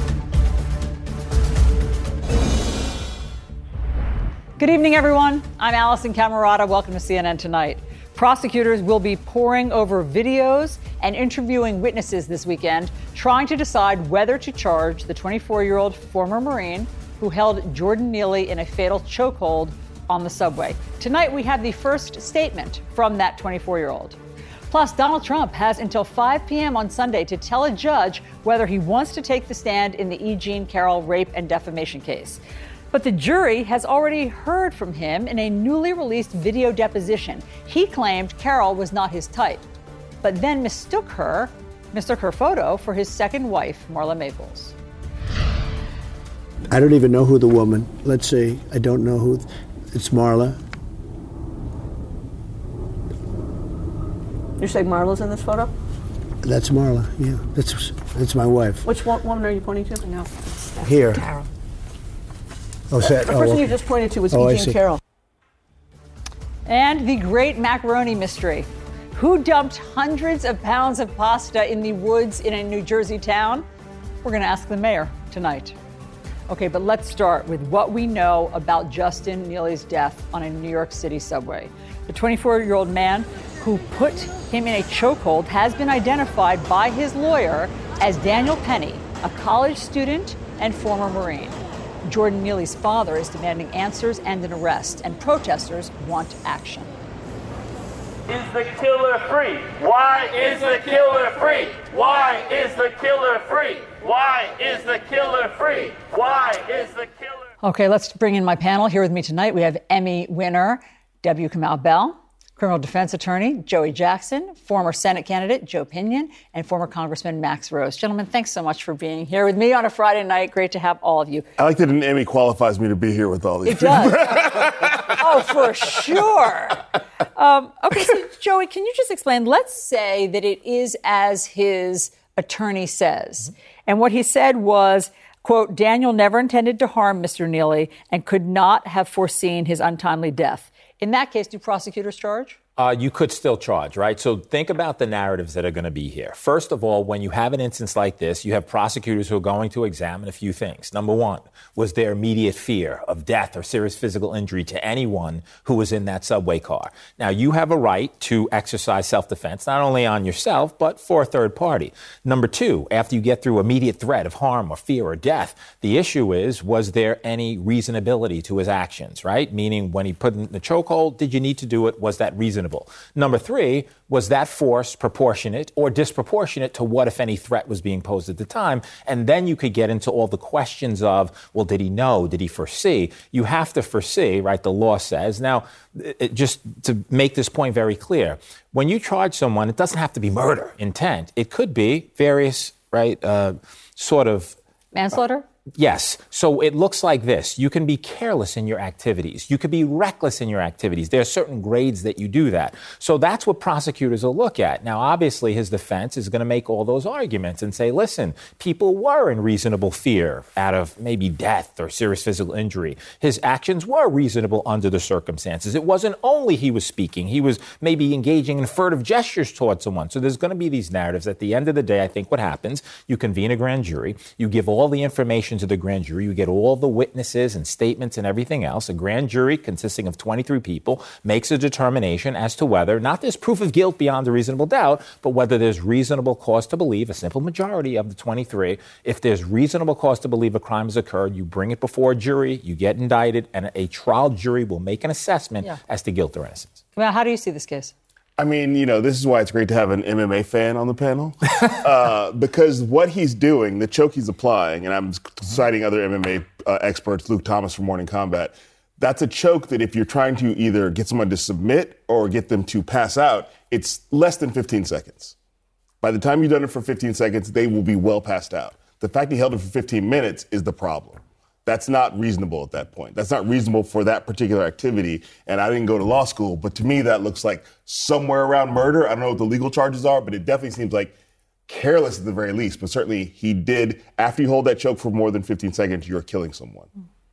Good evening, everyone. I'm Alisyn Camerota. Welcome to CNN Tonight. Prosecutors will be poring over videos and interviewing witnesses this weekend, trying to decide whether to charge the 24 year old former Marine who held Jordan Neely in a fatal chokehold on the subway. Tonight, we have the first statement from that 24 year old. Plus, Donald Trump has until 5 p.m. on Sunday to tell a judge whether he wants to take the stand in the E. Jean Carroll rape and defamation case. But the jury has already heard from him in a newly released video deposition. He claimed Carroll was not his type, but then mistook her, mistook her photo for his second wife, Marla Maples. I don't even know who the woman. Let's see. I don't know who. It's Marla. You say Marla's in this photo? That's Marla. Yeah, that's that's my wife. Which one, woman are you pointing to? No. Here. Carroll. Oh, that? The oh, person you just pointed to was Oh, E. Jean. Carroll. And the great macaroni mystery. Who dumped hundreds of pounds of pasta in the woods in a New Jersey town? We're going to ask the mayor tonight. Okay, but let's start with what we know about Justin Neely's death on a New York City subway. The 24 year old man who put him in a chokehold has been identified by his lawyer as Daniel Penny, a college student and former Marine. Jordan Neely's father is demanding answers and an arrest, and protesters want action. Is the killer free? Why is the killer free? Why is the killer free? Why is the killer free? Why is the killer Okay, let's bring in my panel. Here with me tonight, we have Emmy winner W. Kamau Bell, criminal defense attorney Joey Jackson, former Senate candidate Joe Pinion, and former Congressman Max Rose. Gentlemen, thanks so much for being here with me on a Friday night. Great to have all of you. I like that an Emmy qualifies me to be here with all these It does. oh, for sure. Um, okay, so Joey, can you just explain? Let's say that it is as his attorney says. And what he said was, quote, Daniel never intended to harm Mr. Neely and could not have foreseen his untimely death. In that case, do prosecutors charge? Uh, you could still charge, right? So think about the narratives that are going to be here. First of all, when you have an instance like this, you have prosecutors who are going to examine a few things. Number one, was there immediate fear of death or serious physical injury to anyone who was in that subway car? Now, you have a right to exercise self defense, not only on yourself, but for a third party. Number two, after you get through immediate threat of harm or fear or death, the issue is, was there any reasonability to his actions, right? Meaning, when he put in the chokehold, did you need to do it? Was that reasonable? Number three, was that force proportionate or disproportionate to what, if any, threat was being posed at the time? And then you could get into all the questions of, well, did he know? Did he foresee? You have to foresee, right? The law says. Now, it, just to make this point very clear, when you charge someone, it doesn't have to be murder intent. It could be various, right, uh, sort of Manslaughter? Yes. So it looks like this. You can be careless in your activities. You could be reckless in your activities. There are certain grades that you do that. So that's what prosecutors will look at. Now, obviously, his defense is going to make all those arguments and say, listen, people were in reasonable fear out of maybe death or serious physical injury. His actions were reasonable under the circumstances. It wasn't only he was speaking, he was maybe engaging in furtive gestures towards someone. So there's going to be these narratives. At the end of the day, I think what happens, you convene a grand jury, you give all the information to the grand jury. You get all the witnesses and statements and everything else. A grand jury consisting of 23 people makes a determination as to whether not there's proof of guilt beyond a reasonable doubt, but whether there's reasonable cause to believe, a simple majority of the 23, if there's reasonable cause to believe a crime has occurred, you bring it before a jury, you get indicted, and a trial jury will make an assessment Yeah. as to guilt or innocence. Well, how do you see this case? I mean, you know, this is why it's great to have an MMA fan on the panel. uh, because what he's doing, the choke he's applying, and I'm citing other MMA uh, experts, Luke Thomas from Morning Combat, That's a choke that if you're trying to either get someone to submit or get them to pass out, it's less than 15 seconds. By the time you've done it for 15 seconds, they will be well passed out. The fact he held it for 15 minutes is the problem. That's not reasonable at that point. That's not reasonable for that particular activity. And I didn't go to law school, but to me, that looks like somewhere around murder. I don't know what the legal charges are, but it definitely seems like careless at the very least. But certainly, he did, after you hold that choke for more than 15 seconds, you're killing someone.